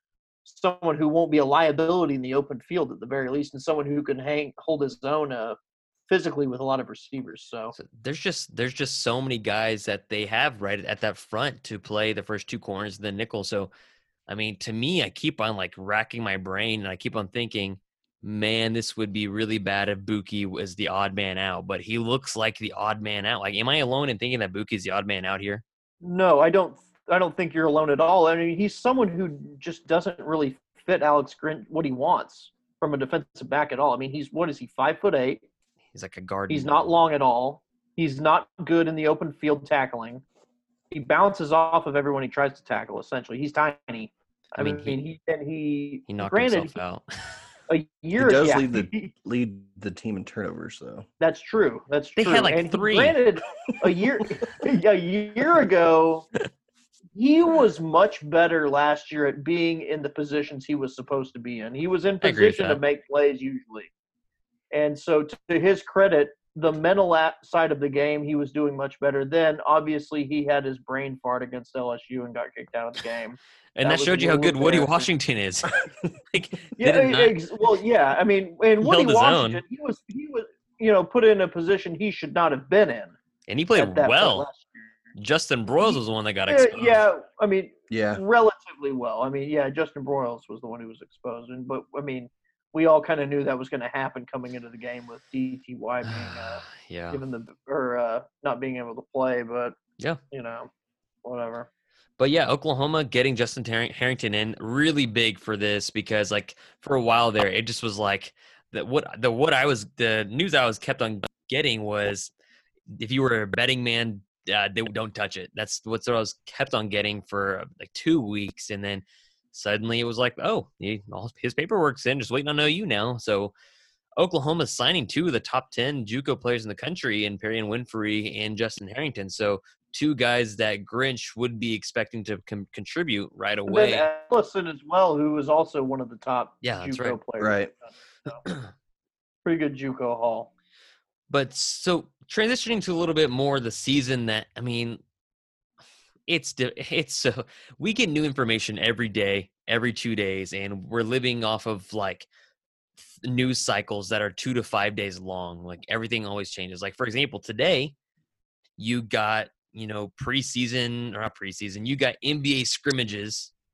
someone who won't be a liability in the open field at the very least, and someone who can hang hold his own uh, physically with a lot of receivers. So. so. there's just there's just so many guys that they have right at that front to play the first two corners, the nickel. So, I mean, to me, I keep on like racking my brain, and I keep on thinking, man, this would be really bad if Bookie was the odd man out. But he looks like the odd man out. Like, am I alone in thinking that Bookie's the odd man out here? No, I don't. I don't think you're alone at all. I mean, he's someone who just doesn't really fit Alex Grinch what he wants from a defensive back at all. I mean, he's what is he? Five foot eight. He's like a guard. He's not long at all. He's not good in the open field tackling. He bounces off of everyone he tries to tackle. Essentially, he's tiny. I, I mean, mean, he, he and he he knocked granted, himself out. a year. He does yeah, lead the lead the team in turnovers, though. That's true. That's they true. had like and three. Granted, a year a year ago, he was much better last year at being in the positions he was supposed to be in. He was in position to make plays usually. And so, to his credit, the mental side of the game, he was doing much better. Then, obviously, he had his brain fart against LSU and got kicked out of the game. and that, that showed you how good Woody Washington is. like, yeah, ex- well, yeah. I mean, and Woody Washington, he was he was you know put in a position he should not have been in, and he played well. Justin Broiles was the one that got exposed. Yeah, I mean, yeah, relatively well. I mean, yeah, Justin Broiles was the one who was exposed, and but I mean we all kind of knew that was going to happen coming into the game with DTY being uh, yeah given the or uh, not being able to play, but yeah, you know, whatever. But yeah, Oklahoma getting Justin Harrington in really big for this because like for a while there, it just was like that. What the what I was the news I was kept on getting was if you were a betting man, uh, they don't touch it. That's what I was kept on getting for like two weeks, and then suddenly it was like, oh, he, all his paperwork's in, just waiting on OU now. So Oklahoma's signing two of the top 10 JUCO players in the country in Perrion Winfrey and Justin Harrington. So two guys that Grinch would be expecting to com- contribute right away. And Ellison as well, who was also one of the top yeah, JUCO right. players. Right. So, pretty good JUCO haul. But so transitioning to a little bit more the season that I mean, it's it's so we get new information every day every two days and we're living off of like news cycles that are two to five days long like everything always changes. Like for example today you got you know preseason or not preseason you got nba scrimmages